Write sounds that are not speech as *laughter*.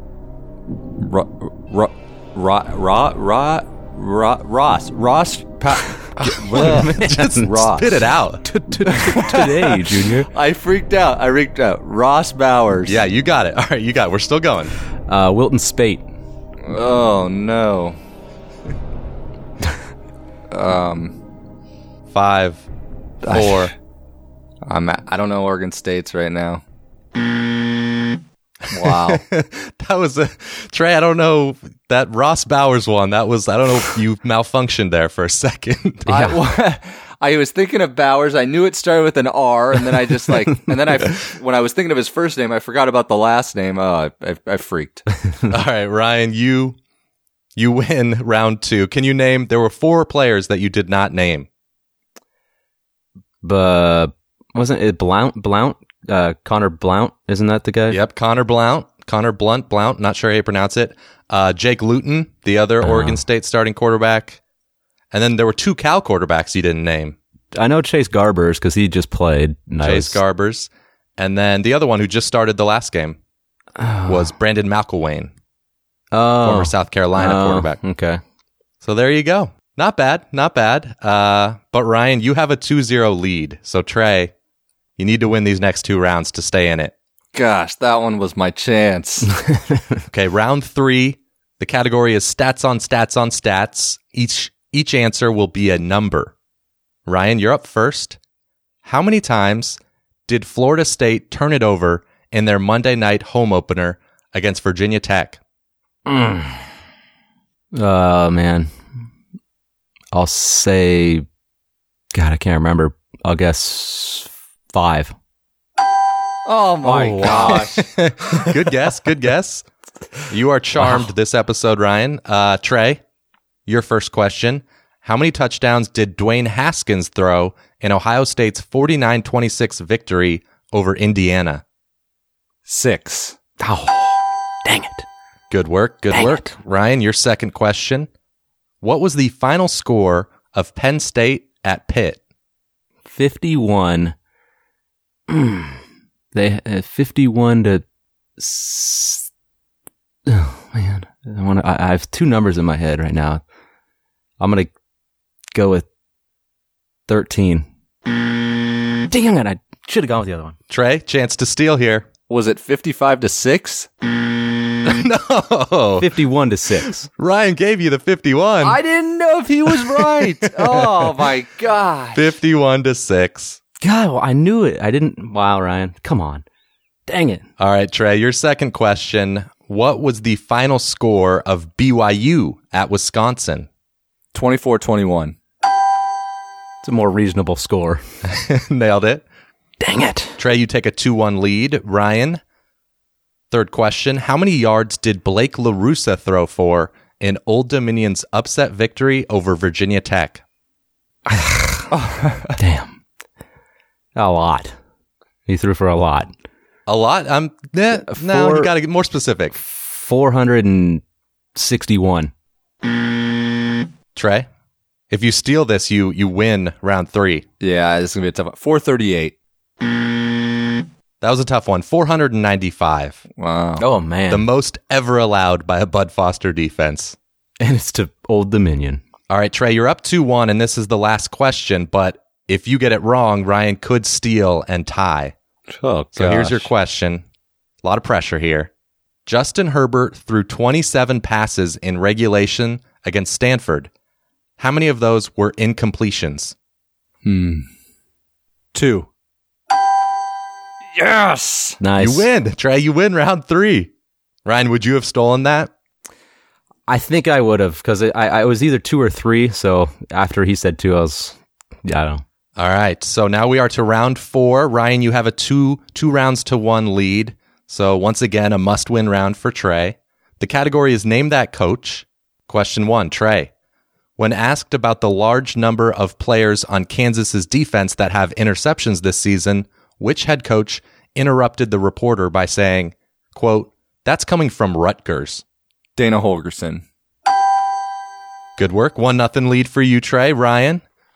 Ro- Ro- Ro- Ro- Ro- Ro- Ross, Ross, Pa- *laughs* Just Ross. spit it out. Today, Junior. I freaked out. I freaked out. Ross *laughs* Bowers. yeah, you got it. *laughs* All right, you got it. We're still going. Uh, Wilton Spate. Oh no. Five, four, *laughs* I'm at, I don't know Oregon states right now. *laughs* Wow. That was a Trey. I don't know that Ross Bowers one. That was I don't know if you *laughs* malfunctioned there for a second. *laughs* I, I was thinking of Bowers. I knew it started with an R, and then I just *laughs* like, and then I, when I was thinking of his first name, I forgot about the last name. Oh, I, I, I *laughs* freaked. All right, Ryan, you you win round two. Can you name? There were four players that you did not name. But wasn't it Blount? Blount? Uh, Connor Blount? Isn't that the guy? Yep, Connor Blount, Connor Blunt, Blount. Not sure how you pronounce it. Uh, Jake Luton, the other Uh-huh. Oregon State starting quarterback, and then there were two Cal quarterbacks you didn't name. I know Chase Garbers because he just played. Chase Garbers, and then the other one who just started the last game was Brandon McElwain, Ah. oh, former South Carolina oh, quarterback. Okay. So there you go. Not bad, not bad. Uh, but Ryan, you have a 2-0 lead. So Trey, you need to win these next two rounds to stay in it. Gosh, that one was my *laughs* chance. Okay, round 3. The category is stats on stats on stats. Each each answer will be a number. Ryan, you're up first. How many times did Florida State turn it over in their Monday night home opener against Virginia Tech? *laughs* Oh man, I'll say, God, I can't remember. I'll guess five. Oh my gosh. good guess. Good guess. You are charmed this episode, Ryan. Uh, Trey, your first question. How many touchdowns did Dwayne Haskins throw in Ohio State's 49 26 victory over Indiana? Six. Oh, dang it! Good work. Good Dang work. it. Ryan, your second question. What was the final score of Penn State at Pitt? Fifty-one. *clears throat* they uh, fifty-one to. s- Oh man, I want to. I, I have two numbers in my head right now. I'm gonna go with thirteen. Dang it! I should have gone with the other one. Trey, chance to steal here. *laughs* Was it 55 to 6? no. Fifty-one to six. Ryan gave you the 51. I didn't know if he was *laughs* right. oh my gosh. 51 to 6. God, well, I knew it. I didn't. Wow, Ryan, come on. Dang it. All right, Trey, your second question. What was the final score of BYU at Wisconsin? *laughs* 24 21. It's a more reasonable score. Nailed it. Dang it. Trey, you take a 2 1 lead. Ryan, third question. How many yards did Blake LaRussa throw for in Old Dominion's upset victory over Virginia Tech? Damn. A lot. He threw for a lot. A lot. I'm eh, no. Four- You got to get more specific. 461. Trey, if you steal this, you you win round three. Yeah, this is going to be a tough one. 438. That was a tough one. 495, Wow. Oh, man. the most ever allowed by a Bud Foster defense. and it's to Old Dominion. All right, Trey, you're up 2 1, and this is the last question. But if you get it wrong, Ryan could steal and tie. Oh, So here's your question. A lot of pressure here. Justin Herbert threw 27 passes in regulation against Stanford. How many of those were incompletions? two. Yes. Nice. You win, Trey. You win round three. Ryan, would you have stolen that? I think I would have because I, I was either two or three. So after he said two, I was, yeah, I don't know. All right. So now we are to round four. Ryan, you have a two two rounds to one lead. So once again, a must win round for Trey. The category is name that coach. Question one, Trey. When asked about the large number of players on Kansas's defense that have interceptions this season, which head coach interrupted the reporter by saying, quote, that's coming from Rutgers. Dana Holgerson. Good work. One nothing lead for you, Trey. Ryan,